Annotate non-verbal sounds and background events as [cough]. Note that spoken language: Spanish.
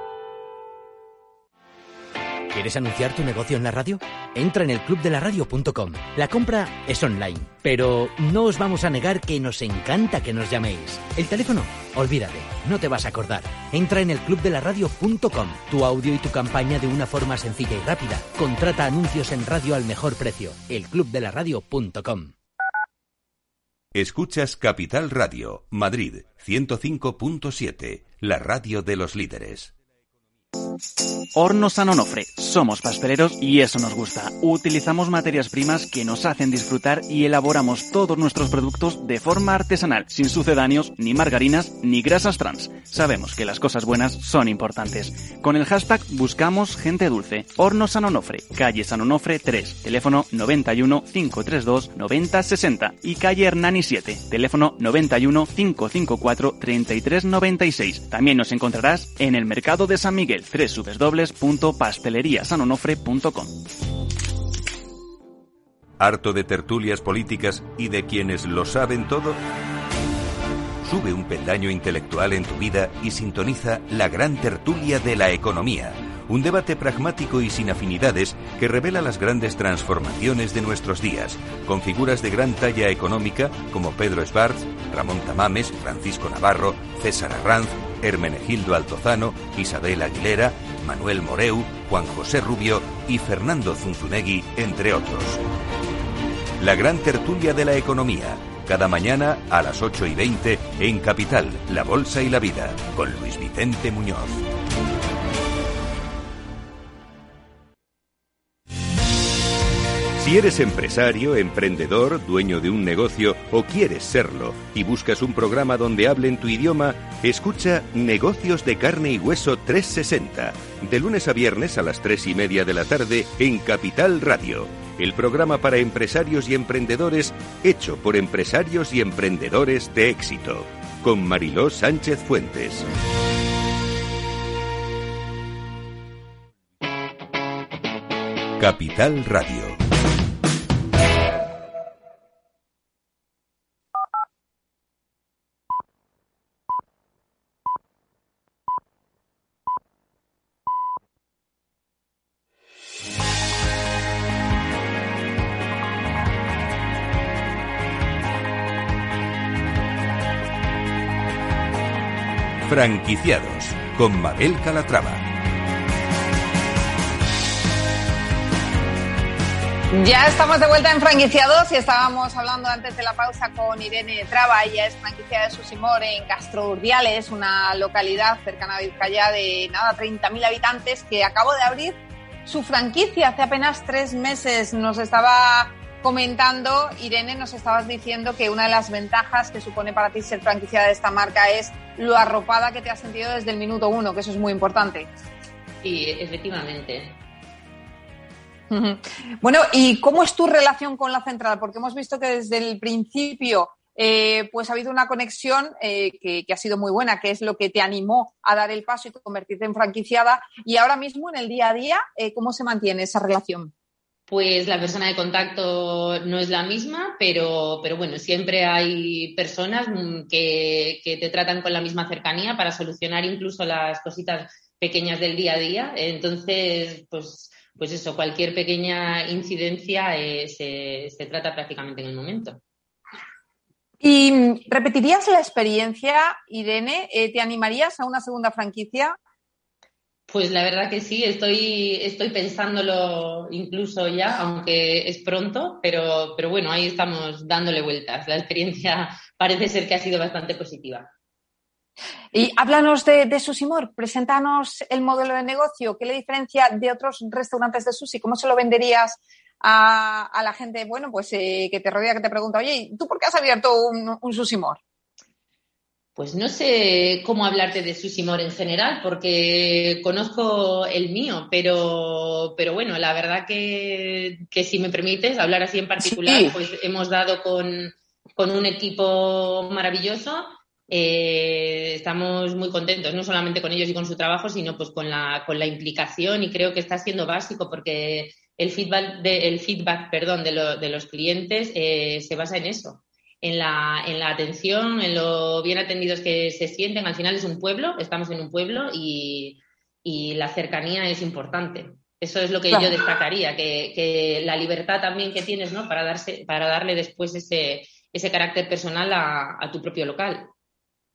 ¿Quieres anunciar tu negocio en la radio? Entra en el clubdelaradio.com. La compra es online, pero no os vamos a negar que nos encanta que nos llaméis. El teléfono, olvídate, no te vas a acordar. Entra en el clubdelaradio.com. Tu audio y tu campaña de una forma sencilla y rápida. Contrata anuncios en radio al mejor precio. elclubdelaradio.com. Escuchas Capital Radio, Madrid 105.7, la radio de los líderes. Horno San Onofre. Somos pasteleros y eso nos gusta. Utilizamos materias primas que nos hacen disfrutar y elaboramos todos nuestros productos de forma artesanal, sin sucedáneos, ni margarinas, ni grasas trans. Sabemos que las cosas buenas son importantes. Con el hashtag buscamos gente dulce. Horno San Onofre, calle San Onofre 3, teléfono 91 532 9060 y calle Hernani 7, teléfono 91 554 3396. También nos encontrarás en el mercado de San Miguel www.pasteleriasanonofre.com. ¿Harto de tertulias políticas y de quienes lo saben todo? Sube un peldaño intelectual en tu vida y sintoniza la gran tertulia de la economía un debate pragmático y sin afinidades que revela las grandes transformaciones de nuestros días, con figuras de gran talla económica como Pedro Esbarz, Ramón Tamames, Francisco Navarro, César Arranz, Hermenegildo Altozano, Isabel Aguilera, Manuel Moreu, Juan José Rubio y Fernando Zunzunegui, entre otros. La gran tertulia de la economía, cada mañana a las 8 y 20 en Capital, La Bolsa y la Vida, con Luis Vicente Muñoz. Si eres empresario, emprendedor, dueño de un negocio o quieres serlo y buscas un programa donde hablen tu idioma, escucha Negocios de Carne y Hueso 360, de lunes a viernes a las 3 y media de la tarde en Capital Radio, el programa para empresarios y emprendedores hecho por empresarios y emprendedores de éxito, con Mariló Sánchez Fuentes. Capital Radio Franquiciados con Mabel Calatrava. Ya estamos de vuelta en franquiciados y estábamos hablando antes de la pausa con Irene Traba. Ella es franquicia de Susimor en Castro Urdiales, una localidad cercana a Vizcaya de nada, 30.000 habitantes que acabo de abrir su franquicia hace apenas tres meses. Nos estaba comentando, Irene, nos estabas diciendo que una de las ventajas que supone para ti ser franquicia de esta marca es lo arropada que te has sentido desde el minuto uno, que eso es muy importante. Sí, efectivamente. [laughs] Bueno, ¿y cómo es tu relación con la central? Porque hemos visto que desde el principio eh, pues ha habido una conexión eh, que, ha sido muy buena, que es lo que te animó a dar el paso y convertirte en franquiciada. Y ahora mismo, en el día a día, eh, ¿cómo se mantiene esa relación? Pues la persona de contacto no es la misma, pero, pero bueno, siempre hay personas mm, que, que te tratan con la misma cercanía para solucionar incluso las cositas pequeñas del día a día. Entonces, pues pues eso, cualquier pequeña incidencia eh, se, trata prácticamente en el momento. ¿Y repetirías la experiencia, Irene? Eh, ¿Te animarías a una segunda franquicia? Pues la verdad que sí, estoy, estoy pensándolo incluso ya, aunque es pronto, pero, pero bueno, ahí estamos dándole vueltas. La experiencia [laughs] parece ser que ha sido bastante positiva. Y háblanos de, de Susimor, preséntanos el modelo de negocio, ¿qué le diferencia de otros restaurantes de sushi? ¿Cómo se lo venderías a, la gente, bueno, pues eh, que te rodea, que te pregunta, oye, ¿tú por qué has abierto un, un Susimor? Pues no sé cómo hablarte de Susimor en general, porque conozco el mío, pero, pero bueno, la verdad que, si me permites hablar así en particular, pues hemos dado con, con un equipo maravilloso. Eh, estamos muy contentos, no solamente con ellos y con su trabajo, sino pues con la, con la implicación y creo que está siendo básico porque el feedback, de, el feedback perdón, de, de los clientes eh, se basa en eso, en la, en la atención, en lo bien atendidos que se sienten. Al final es un pueblo, estamos en un pueblo y, y la cercanía es importante. Eso es lo que yo destacaría, que, que, la libertad también que tienes ¿no? para, darse, para darle después ese, ese carácter personal a, a tu propio local.